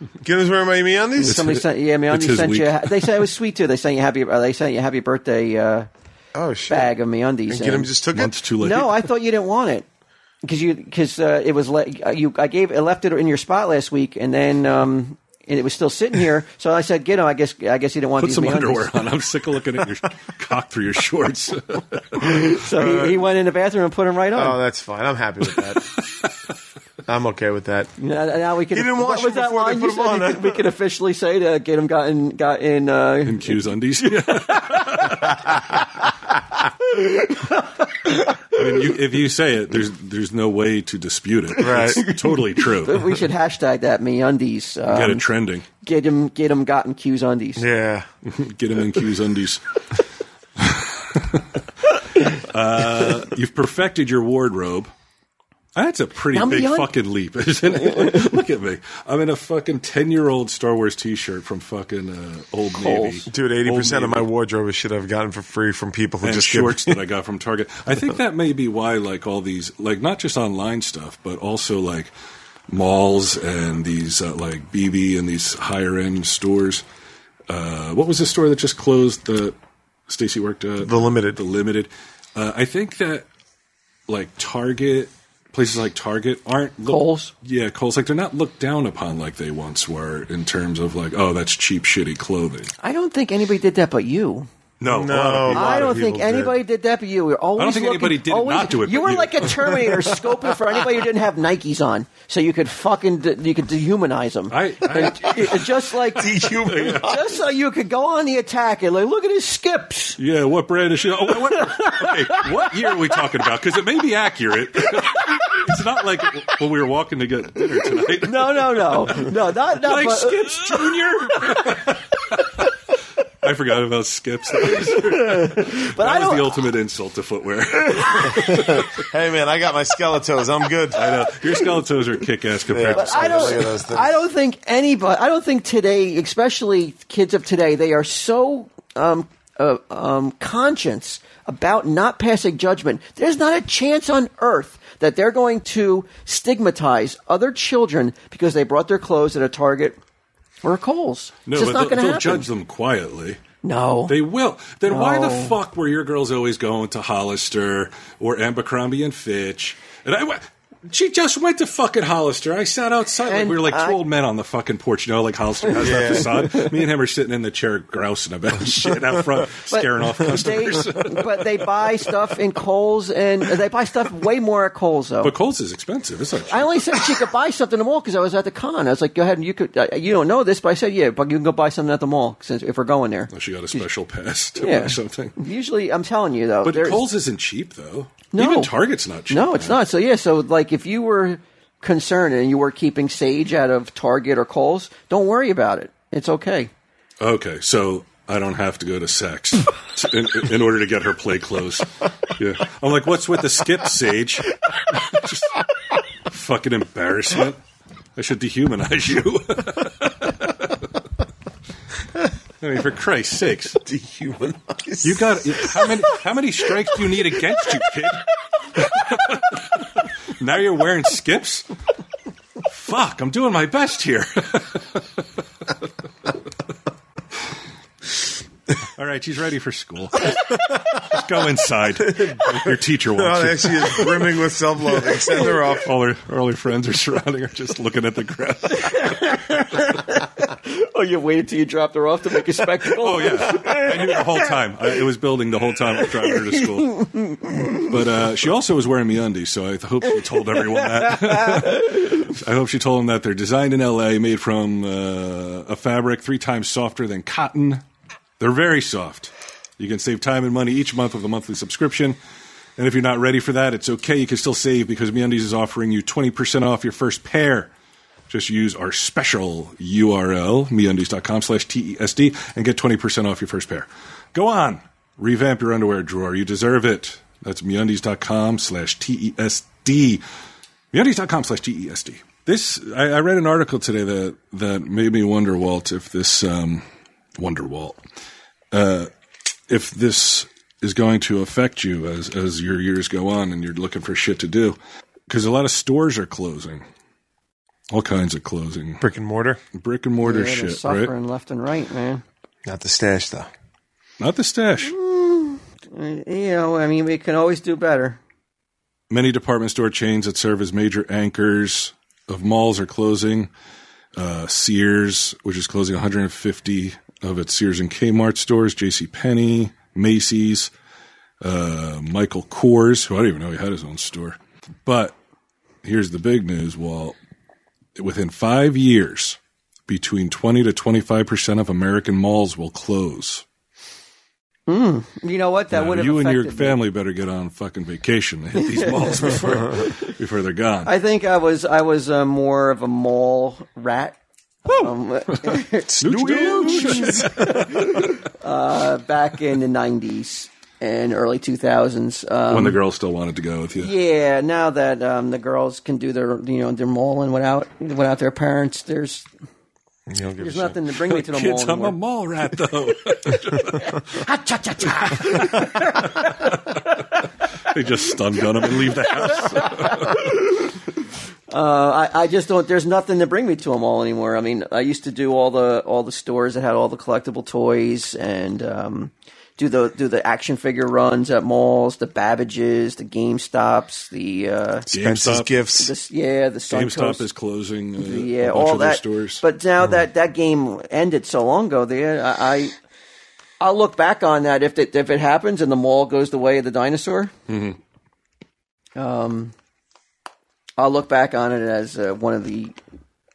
get us wearing my me on these. Somebody his- sent yeah, it's MeUndies his sent week. you. a- They said it was sweet too. They sent you happy. uh, They sent you happy birthday uh, Oh shit! bag of MeUndies. and get him just took it. Months too late. No, I thought you didn't want it because you because uh, it was le- you. I gave I left it in your spot last week, and then um, and it was still sitting here. So I said, "Get him." I guess I guess you didn't want Put these some MeUndies. underwear on. I'm sick of looking at your cock through your shorts. So he, he went in the bathroom and put them right Oh, on. that's fine. I'm happy with that. I'm okay with that. now, now we can. He didn't what wash was them that before they line put you 'em said? on, You huh? could- we can officially say to get him gotten got in. Uh, Q's undies. I mean, you, if you say it, there's there's no way to dispute it. Right. It's totally true. we should hashtag that me undies. Get it Um, trending. get him get him gotten Q's undies. Yeah. Get him in Q's undies. uh, you've perfected your wardrobe. That's a pretty Now, big Leon- fucking leap, isn't it? Look at me. I'm in a fucking 10 year old Star Wars t shirt from fucking uh, Old Kohl's. Navy. Dude, eighty percent of Old my Navy. wardrobe is shit I've gotten for free from people who and just give- shorts that I got from Target. I think that may be why, like all these, like not just online stuff, but also like malls and these uh, like BB and these higher end stores. Uh, what was the store that just closed? The Stacy worked at The Limited. The Limited. Uh, I think that like Target places like Target aren't look- Kohl's? Yeah, Kohl's. Like they're not looked down upon like they once were in terms of like, oh, that's cheap, shitty clothing. I don't think anybody did that but you. No, No. A lot I of don't think people did. anybody did. that but you. You're always I don't think looking- anybody did always- not do it You but were you. like a Terminator scoping for anybody who didn't have Nikes on, so you could fucking de- you could dehumanize them. I- I- just like Dehumanized. just so you could go on the attack and like look at his skips. Yeah, what brand is she? Oh, what, okay, what year are we talking about? Because it may be accurate. it's not like when we were walking to get dinner tonight. No, no, no, no, not not. like but, Skips Junior. I forgot about Skips. That was, but I that was don't. the ultimate insult to footwear. Hey man, I got my skeletons. I'm good. I know. Your skeletons are kick ass compared Yeah. to. I Look at those don't. things. I don't think anybody. I don't think today, especially kids of today, they are so um, uh, um, conscious about not passing judgment. There's not a chance on earth that they're going to stigmatize other children because they brought their clothes at a Target or a Kohl's. No, it's just not but going they'll, to they'll happen. judge them quietly. no, They will. Then why the No. fuck were your girls always going to Hollister or Abercrombie and Fitch? And I, wa- she just went to fucking Hollister. I sat outside like And we were like two I- old men on the fucking porch. You know, like Hollister has that facade. Me and him are sitting in the chair grousing about shit out front, scaring off customers. They, but they buy stuff in Kohl's, and they buy stuff way more at Kohl's though. but Kohl's is expensive. It's not cheap. I only said she could buy something at the mall because I was at the con. I was like, go ahead and you could, uh, you don't know this, but I said, yeah, but you can go buy something at the mall since if we're going there. she got a special pass to Yeah. buy something. Usually, I'm telling you though, But there's- Kohl's isn't cheap though. No. Even Target's not cheap. no, it's man. not. So yeah, so like if you were concerned and you were keeping Sage out of Target or Kohl's, don't worry about it. It's okay. Okay, so I don't have to go to sex in, in order to get her play clothes. Yeah. I'm like, what's with the skip, Sage? Just fucking embarrassment. I should dehumanize you. I mean, for Christ's sakes, Dehumanized. you got how many? How many strikes do you need against you, kid? now you're wearing skips. Fuck! I'm doing my best here. All right, she's ready for school. Just go inside. Your teacher No, wants you. actually, is brimming with self-loathing. Send her off. All her, all her friends are surrounding her, just looking at the ground. Oh, you waited till you dropped her off to make a spectacle. Oh yeah, I knew the whole time. I, it was building the whole time I was driving her to school. But uh, she also was wearing MeUndies, so I hope she told everyone that. I hope she told them that they're designed in L.A., made from uh, a fabric three times softer than cotton. They're very soft. You can save time and money each month with a monthly subscription. And if you're not ready for that, it's okay. You can still save because MeUndies is offering you 20% off your first pair. Just use our special URL, MeUndies.com slash TESD, and get 20% off your first pair. Go on. Revamp your underwear drawer. You deserve it. That's MeUndies.com slash E TESD. MeUndies.com slash TESD. This, I, I read an article today that, that made me wonder, Walt, if this, um, wonder, Walt, uh, if this is going to affect you as as your years go on and you're looking for shit to do because a lot of stores are closing all kinds of closing Brick and mortar. brick and mortar They're shit suffering right left and right, man. Not the stash though. not the stash You know, I mean, we can always do better. many department store chains that serve as major anchors of malls are closing uh, sears which is closing 150 of its sears and kmart stores jc penney macy's uh, michael kors who i don't even know he had his own store but here's the big news walt within five years between 20 to 25% of american malls will close You know what? That Now, would have you and your affected me. family better get on fucking vacation and hit these malls before, before they're gone I think I was I was uh, more of a mall rat. Um, uh, back in the '90s and early 2000s. Um, when the girl still wanted to go with you. Yeah, now that um, the girls can do their you know their mauling without without their parents, there's You don't give there's a shit. nothing to bring me to the Kids, mall I'm a anymore. mall rat though. Ha, cha, cha, cha. they just stun gun him and leave the house. Uh, I, I just don't. There's nothing to bring me to them all anymore. I mean, I used to do all the all the stores that had all the collectible toys and um, do the do the action figure runs at malls, the Babbages, the Game Stops, the uh, Spencer's GameStop. gifts. this, yeah, the GameStop Suncoast. is closing. Uh, yeah, a bunch all of their that. stores. But now that that game ended so long ago, there I, I I'll look back on that if it, if it happens and the mall goes the way of the dinosaur. Um, Mm-hmm. I'll look back on it as uh, one of the